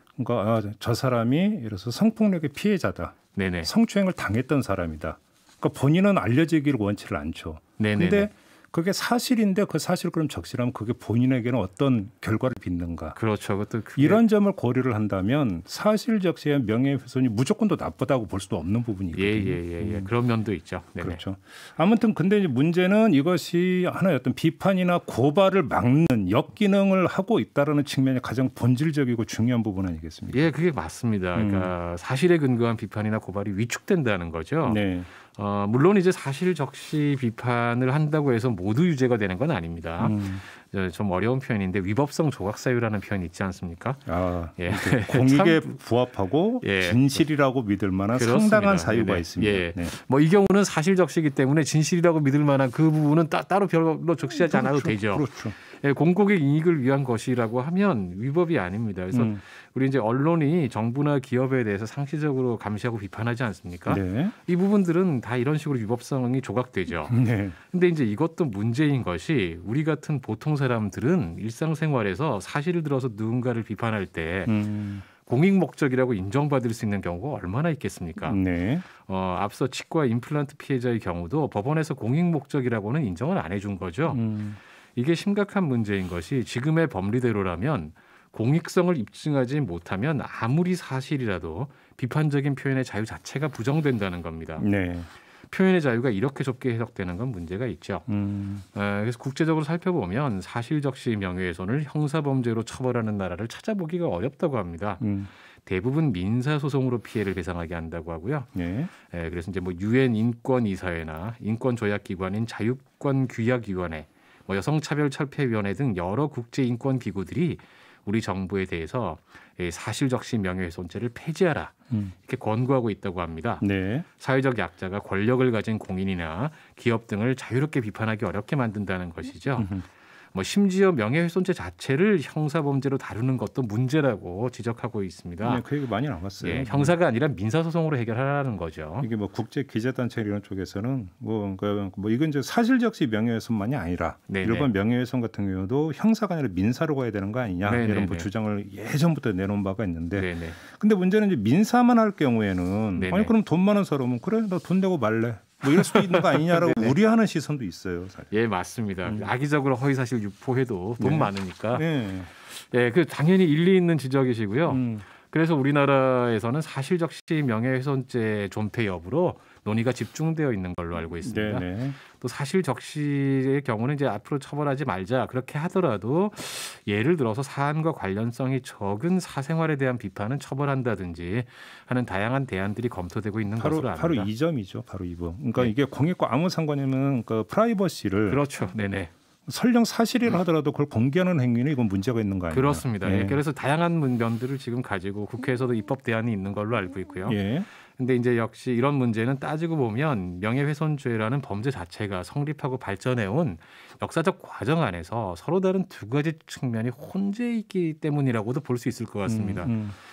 그러니까 아, 저 사람이 들어서 성폭력의 피해자다. 네네. 성추행을 당했던 사람이다. 그러니까 본인은 알려지기를 원치를 않죠. 네네. 근데 그게 사실인데 그 사실 그럼 적시라면 그게 본인에게는 어떤 결과를 빚는가? 그렇죠. 그것도 그게... 이런 점을 고려를 한다면 사실 적시의 명예훼손이 무조건 더 나쁘다고 볼 수도 없는 부분이거든요. 예, 예, 예, 예. 음. 그런 면도 있죠. 네네. 그렇죠. 아무튼 근데 이제 문제는 이것이 하나의 어떤 비판이나 고발을 막는 역기능을 하고 있다라는 측면이 가장 본질적이고 중요한 부분 아니겠습니까? 예, 그게 맞습니다. 그러니까 음. 사실에 근거한 비판이나 고발이 위축된다는 거죠. 네. 어, 물론 이제 사실 적시 비판을 한다고 해서 모두 유죄가 되는 건 아닙니다. 음. 좀 어려운 표현인데 위법성 조각 사유라는 표현이 있지 않습니까? 아, 예. 공익에 부합하고 예. 진실이라고 믿을 만한 그렇습니다. 상당한 사유가 네 있습니다. 예. 네. 뭐이 경우는 사실 적시기 때문에 진실이라고 믿을 만한 그 부분은 따, 로 별로 적시하지 그렇죠. 않아도 되죠. 그렇죠. 예, 공공의 이익을 위한 것이라고 하면 위법이 아닙니다. 그래서 음. 우리 이제 언론이 정부나 기업에 대해서 상시적으로 감시하고 비판하지 않습니까? 네. 이 부분들은 다 이런 식으로 위법성이 조각되죠. 네. 근데 이제 이것도 문제인 것이 우리 같은 보통 사람들은 일상생활에서 사실을 들어서 누군가를 비판할 때 음. 공익 목적이라고 인정받을 수 있는 경우가 얼마나 있겠습니까? 네. 어, 앞서 치과 임플란트 피해자의 경우도 법원에서 공익 목적이라고는 인정을 안 해준 거죠. 음. 이게 심각한 문제인 것이 지금의 법리대로라면 공익성을 입증하지 못하면 아무리 사실이라도 비판적인 표현의 자유 자체가 부정된다는 겁니다. 네. 표현의 자유가 이렇게 좁게 해석되는 건 문제가 있죠. 음. 에, 그래서 국제적으로 살펴보면 사실적시 명예훼손을 형사범죄로 처벌하는 나라를 찾아보기가 어렵다고 합니다. 음. 대부분 민사 소송으로 피해를 배상하게 한다고 하고요. 네. 에, 그래서 이제 뭐 유엔 인권 이사회나 인권 조약 기관인 자유권 규약 위원회, 뭐 여성차별철폐위원회 등 여러 국제인권 기구들이 우리 정부에 대해서 사실적시 명예훼손죄를 폐지하라 음. 이렇게 권고하고 있다고 합니다. 네. 사회적 약자가 권력을 가진 공인이나 기업 등을 자유롭게 비판하기 어렵게 만든다는 것이죠. 음흠. 뭐 심지어 명예훼손죄 자체를 형사범죄로 다루는 것도 문제라고 지적하고 있습니다. 네, 그 얘기 많이 나왔어요. 예, 형사가 아니라 민사소송으로 해결하라는 거죠. 이게 뭐 국제 기재단체 이런 쪽에서는 뭐, 그러니까 뭐 이건 이제 사실적시 명예훼손만이 아니라 네네. 일본 명예훼손 같은 경우도 형사가 아니라 민사로 가야 되는 거 아니냐 네네네. 이런 뭐 주장을 예전부터 내놓은 바가 있는데, 네네. 근데 문제는 이제 민사만 할 경우에는 네네. 아니 그럼 돈 많은 사람은 그래 나 돈 내고 말래 뭐 이럴 수도 있는 거 아니냐라고 네. 우려하는 시선도 있어요. 사실. 예, 맞습니다. 음. 악의적으로 허위 사실 유포해도 돈 네. 많으니까. 네. 예, 그 당연히 일리 있는 지적이시고요. 음. 그래서 우리나라에서는 사실적 시 명예훼손죄 존폐 여부로 논의가 집중되어 있는 걸로 알고 있습니다. 네네. 또 사실 적시의 경우는 이제 앞으로 처벌하지 말자 그렇게 하더라도 예를 들어서 사안과 관련성이 적은 사생활에 대한 비판은 처벌한다든지 하는 다양한 대안들이 검토되고 있는 바로, 것으로 압니다. 바로 이 점이죠. 바로 이 부. 그러니까 네. 이게 공익과 아무 상관이 없는 그 프라이버시를 그렇죠. 네네. 설령 사실이라 하더라도 그걸 공개하는 행위는 이건 문제가 있는 거 아니에요? 그렇습니다. 예. 그래서 다양한 면들을 지금 가지고 국회에서도 입법 대안이 있는 걸로 알고 있고요. 예. 근데 이제 역시 이런 문제는 따지고 보면 명예훼손죄라는 범죄 자체가 성립하고 발전해 온 역사적 과정 안에서 서로 다른 두 가지 측면이 혼재 있기 때문이라고도 볼 수 있을 것 같습니다. 음, 음.